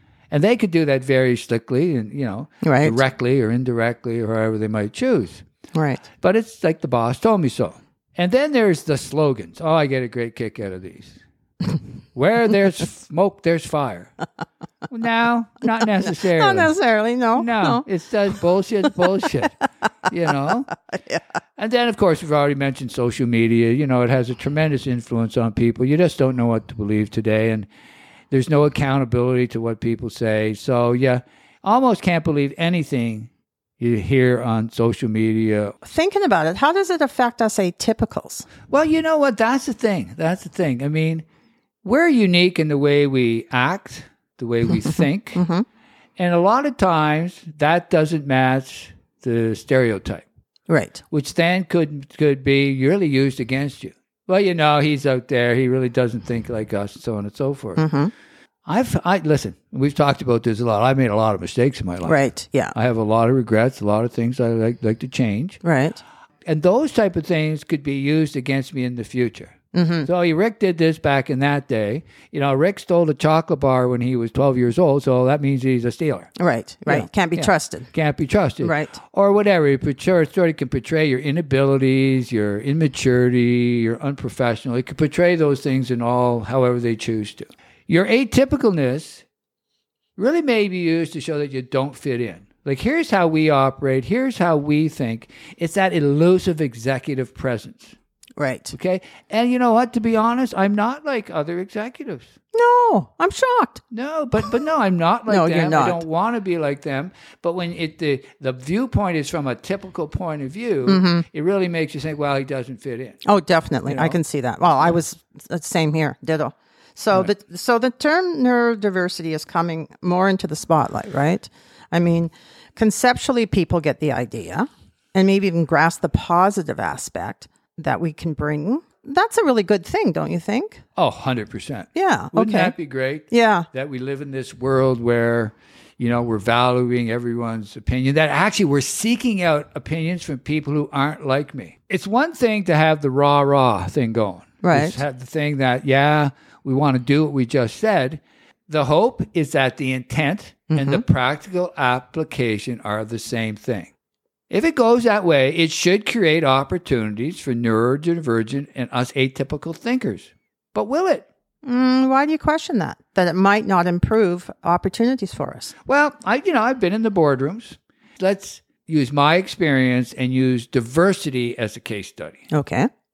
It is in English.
and they could do that very slickly and, you know, Right. directly or indirectly or however they might choose. right. But it's like the boss told me so. And then there's the slogans. Oh, I get a great kick out of these. Where there's smoke, there's fire. No, not necessarily. Not necessarily, no. No, it's just bullshit, bullshit. You know? And then, of course, we've already mentioned social media. You know, it has a tremendous influence on people. You just don't know what to believe today. And there's no accountability to what people say. So, yeah, almost can't believe anything you hear on social media. Thinking about it, how does it affect us atypicals? Well, you know what? That's the thing. That's the thing. I mean, we're unique in the way we act, the way we think. And a lot of times that doesn't match the stereotype, Right. which then could could be really used against you. Well, you know, he's out there. He really doesn't think like us, and so on and so forth. I've I listen. We've talked about this a lot. I made a lot of mistakes in my life. Right. Yeah. I have a lot of regrets. A lot of things I like like to change Right. and those type of things could be used against me in the future. So Rick did this back in that day. You know, Rick stole a chocolate bar when he was 12 years old, so that means he's a stealer. Right. Right. Can't be trusted. Can't be trusted. Right. Or whatever. It portray- sort of can portray your inabilities, your immaturity, your unprofessional. It could portray those things in all, however they choose to. Your atypicalness really may be used to show that you don't fit in. Like, here's how we operate. Here's how we think. It's that elusive executive presence. Right. Okay. And you know what? To be honest, I'm not like other executives. No, I'm shocked. No, but but no, I'm not like No, them. you're not. I don't want to be like them. But when it the the viewpoint is from a typical point of view, Mm-hmm. it really makes you think, well, he doesn't fit in. Oh, definitely. I can see that. Well, I was uh, same here. Ditto. So the so the term neurodiversity is coming more into the spotlight, right? I mean, conceptually people get the idea and maybe even grasp the positive aspect that we can bring. That's a really good thing, don't you think? Oh, 100%. Yeah, Wouldn't okay. that be great? Yeah. That we live in this world where, you know, we're valuing everyone's opinion, that actually we're seeking out opinions from people who aren't like me. It's one thing to have the rah rah thing going. Right. Just have the thing that, yeah, we want to do what we just said. The hope is that the intent and the practical application are the same thing. If it goes that way, it should create opportunities for neurodivergent and us atypical thinkers. But will it? Mm, why do you question that? That it might not improve opportunities for us. Well, I you know, I've been in the boardrooms. Let's use my experience and use diversity as a case study. Okay.